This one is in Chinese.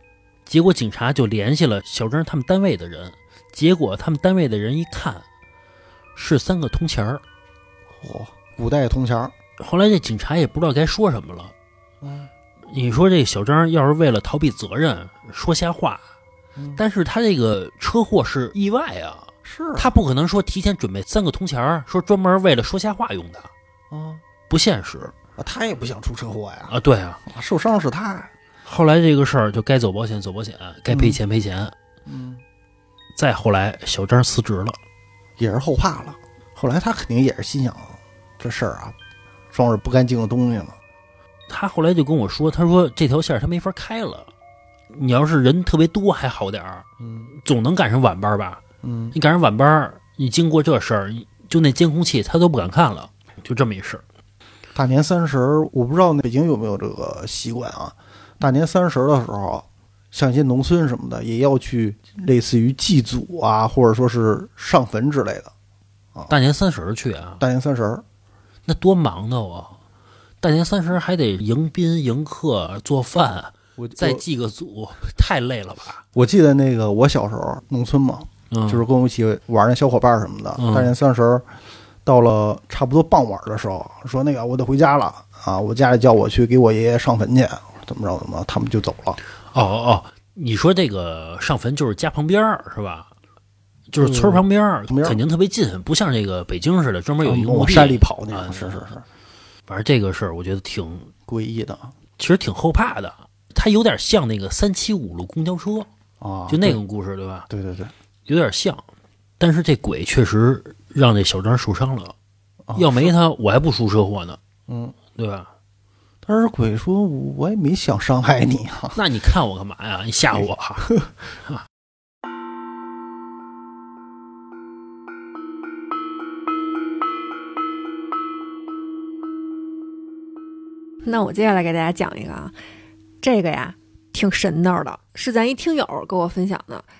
结果警察就联系了小张他们单位的人，结果他们单位的人一看，是三个铜钱儿。嚯，古代铜钱儿，后来这警察也不知道该说什么了。嗯你说这小张要是为了逃避责任说瞎话，嗯但是他这个车祸是意外啊，是他不可能说提前准备三个铜钱儿，说专门为了说瞎话用的，啊，不现实啊他也不想出车祸呀，啊。对啊，啊受伤是他，后来这个事儿就该走保险走保险，该赔钱赔钱。嗯，再后来，小张辞职了，也是后怕了。后来他肯定也是心想，这事儿啊，装着不干净的东西呢。他后来就跟我说，他说这条线儿他没法开了。你要是人特别多还好点儿，嗯总能赶上晚班吧？嗯，你赶上晚班儿，你经过这事儿，就那监控器他都不敢看了，就这么一事儿。大年三十儿，我不知道北京有没有这个习惯啊。大年三十儿的时候，像一些农村什么的，也要去类似于祭祖啊，或者说是上坟之类的。大年三十儿去啊，大年三十儿，那多忙的啊！大年三十还得迎宾迎客、做饭，我再我祭个祖，太累了吧？我记得那个我小时候农村嘛，嗯，就是跟我一起玩儿那小伙伴儿什么的。嗯大年三十儿到了差不多傍晚的时候，说那个我得回家了啊，我家里叫我去给我爷爷上坟去，我说怎么着怎么着，他们就走了。哦哦哦，你说这个上坟就是家旁边儿是吧？就是村儿旁边儿，嗯旁边儿嗯肯定特别近，不像这个北京似的专门有一个墓往地。山里跑那啊种，是是是，反正这个事儿我觉得挺，诡异的啊其实挺后怕的。它有点像那个三七五路公交车，啊，就那种故事对吧？对，对对对，有点像，但是这鬼确实让这小张受伤了。啊要没他，我还不出车祸呢，嗯，对吧？但是鬼说我也没想伤害你啊，那你看我干嘛呀？你吓我啊！那我接下来给大家讲一个啊，这个呀挺神道的，是咱一听友给我分享的，